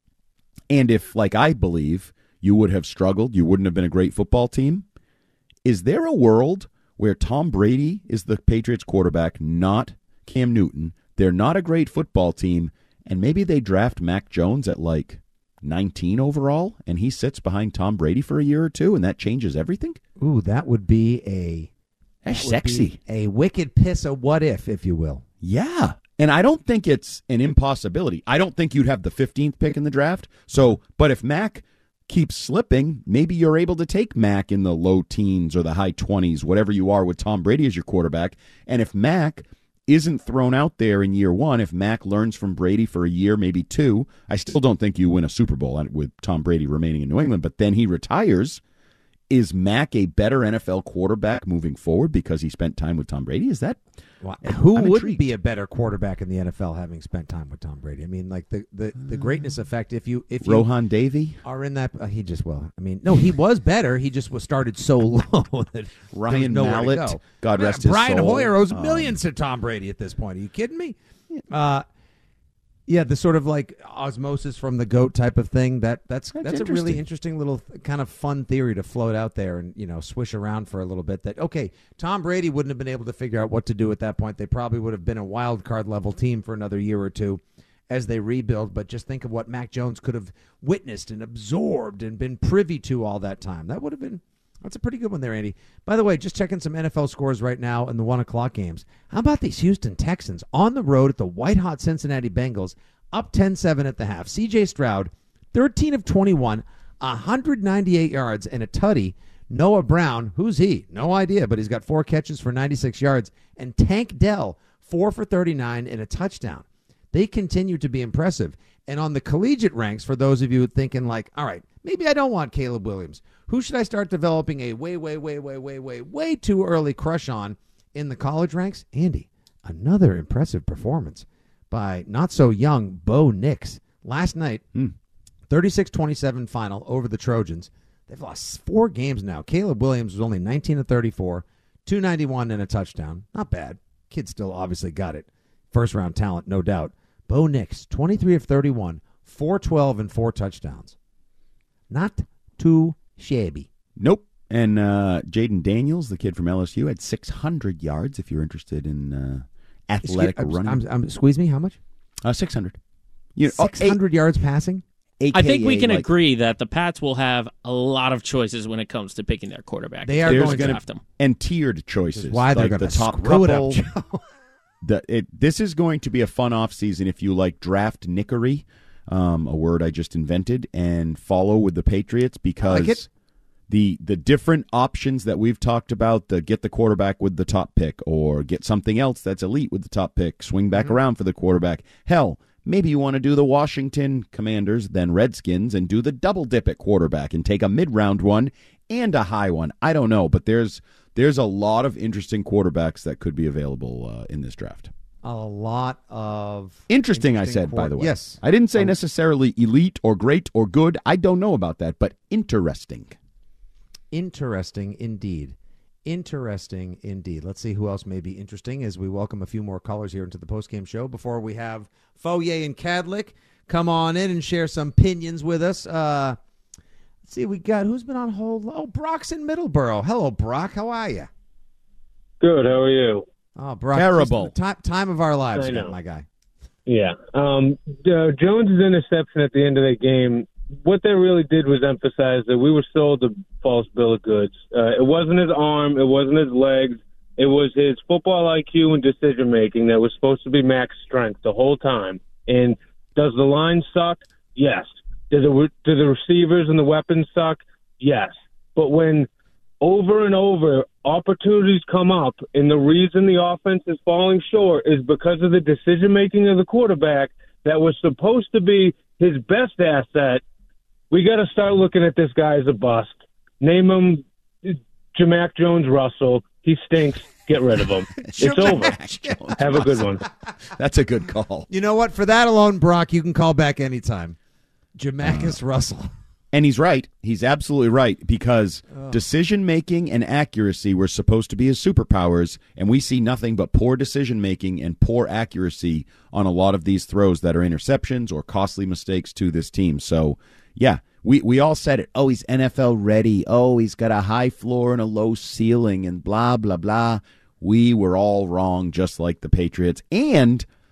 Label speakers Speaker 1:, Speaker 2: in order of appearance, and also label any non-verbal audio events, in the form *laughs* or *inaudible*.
Speaker 1: and if, like I believe, you would have struggled, you wouldn't have been a great football team. Is there a world where Tom Brady is the Patriots quarterback, not Cam Newton? They're not a great football team, and maybe they draft Mac Jones at like 19 overall, and he sits behind Tom Brady for a year or two, and that changes everything?
Speaker 2: Ooh, that would be a
Speaker 1: That's
Speaker 2: that
Speaker 1: sexy.
Speaker 2: a wicked piss of what if, if you will.
Speaker 1: Yeah. And I don't think it's an impossibility. I don't think you'd have the 15th pick in the draft. So, but if Mac keeps slipping, maybe you're able to take Mac in the low teens or the high 20s, whatever you are with Tom Brady as your quarterback. And if Mac isn't thrown out there in year one, if Mac learns from Brady for a year, maybe two, I still don't think you win a Super Bowl with Tom Brady remaining in New England, but then he retires. Is Mac a better NFL quarterback moving forward because he spent time with Tom Brady? Is that
Speaker 2: Wow. Who
Speaker 1: I'm
Speaker 2: wouldn't
Speaker 1: intrigued.
Speaker 2: be a better quarterback in the NFL having spent time with Tom Brady? I mean, like the the, the greatness effect. If you if you
Speaker 1: Rohan Davey?
Speaker 2: are in that, uh, he just well. I mean, no, he was better. He just was started so *laughs* low that
Speaker 1: Ryan Mallett,
Speaker 2: go.
Speaker 1: God rest his
Speaker 2: Brian
Speaker 1: soul.
Speaker 2: Hoyer owes
Speaker 1: Um,
Speaker 2: millions to Tom Brady at this point. Are you kidding me? Uh, yeah, the sort of like osmosis from the goat type of thing. That that's that's, a really interesting little th- kind of fun theory to float out there and you know swish around for a little bit. That okay, Tom Brady wouldn't have been able to figure out what to do at that point. They probably would have been a wild card level team for another year or two as they rebuild. But just think of what Mac Jones could have witnessed and absorbed and been privy to all that time. That would have been that's a pretty good one there, Andy. By the way, just checking some NFL scores right now in the one o'clock games. How about these Houston Texans on the road at the white hot Cincinnati Bengals, up 10 7 at the half? CJ Stroud, 13 of 21, 198 yards, and a tutty. Noah Brown, who's he? No idea, but he's got four catches for 96 yards. And Tank Dell, four for 39 and a touchdown. They continue to be impressive. And on the collegiate ranks, for those of you thinking, like, all right, maybe I don't want Caleb Williams. Who should I start developing a way, way, way, way, way, way, way too early crush on in the college ranks? Andy, another impressive performance by not so young Bo Nix last night. Hmm. 36 27 final over the Trojans. They've lost four games now. Caleb Williams was only 19 to 34, 291 and a touchdown. Not bad. Kid still obviously got it. First round talent, no doubt. Bo Nix, 23 of 31, 412 and four touchdowns. Not too shabby.
Speaker 1: Nope. And uh, Jayden Daniels, the kid from LSU, had 600 yards. If you're interested in uh, athletic
Speaker 2: Excuse- I'm-
Speaker 1: running,
Speaker 2: I'm- I'm- squeeze me, how much?
Speaker 1: Uh, 600. You know, oh,
Speaker 2: 600 yards passing?
Speaker 3: I think we can
Speaker 1: like-
Speaker 3: agree that the Pats will have a lot of choices when it comes to picking their quarterback.
Speaker 2: They are
Speaker 1: There's
Speaker 2: going to
Speaker 1: gonna-
Speaker 3: draft them.
Speaker 1: and tiered choices.
Speaker 2: why they're
Speaker 1: like
Speaker 2: gonna
Speaker 1: the top
Speaker 2: screw it up, Joe. *laughs*
Speaker 1: the, it, this is going to be a fun off season if you like draft nickery, um, a word I just invented, and follow with the Patriots because
Speaker 2: like
Speaker 1: the the different options that we've talked about, the get the quarterback with the top pick, or get something else that's elite with the top pick, swing back
Speaker 2: Mm-hmm.
Speaker 1: around for the quarterback. Hell. Maybe you want to do the Washington Commanders, then Redskins, and do the double dip at quarterback and take a mid round one and a high one. I don't know, but there's there's a lot of interesting quarterbacks that could be available uh, in this draft.
Speaker 2: A lot of
Speaker 1: Interesting, I said, by the way.
Speaker 2: Yes.
Speaker 1: I didn't say
Speaker 2: Um,
Speaker 1: necessarily elite or great or good. I don't know about that, but interesting.
Speaker 2: Interesting indeed. Interesting indeed. Let's see who else may be interesting as we welcome a few more callers here into the postgame show before we have Fauria and Kadlick come on in and share some opinions with us. Uh, let's see, we got who's been on hold? Oh, Brock's in Middleborough. Hello, Brock. How are you?
Speaker 4: Good. How are you?
Speaker 2: Oh, Brock.
Speaker 1: Terrible.
Speaker 2: Time, time of our lives,
Speaker 4: I know.
Speaker 2: my guy.
Speaker 4: Yeah. Um, uh, Jones' interception at the end of the game, what that really did was emphasize that we were sold a false bill of goods. Uh, it wasn't his arm, it wasn't his legs, it was his football IQ and decision making that was supposed to be max strength the whole time. And does the line suck? Yes. Do the do the receivers and the weapons suck? Yes. But when over and over opportunities come up. And the reason the offense is falling short is because of the decision making of the quarterback that was supposed to be his best asset. We got to start looking at this guy as a bust. Name him Jamac Jones Russell. He stinks. Get rid of him. *laughs* It's over. Have a good one.
Speaker 1: That's a good call.
Speaker 2: You know what? For that alone, Brock, you can call back anytime. Jamarcus uh, Russell.
Speaker 1: And he's right. He's absolutely right because decision making and accuracy were supposed to be his superpowers, and we see nothing but poor decision making and poor accuracy on a lot of these throws that are interceptions or costly mistakes to this team. So, yeah, we, we all said it. Oh, he's NFL ready. Oh, he's got a high floor and a low ceiling, and blah, blah, blah. We were all wrong, just like the Patriots. And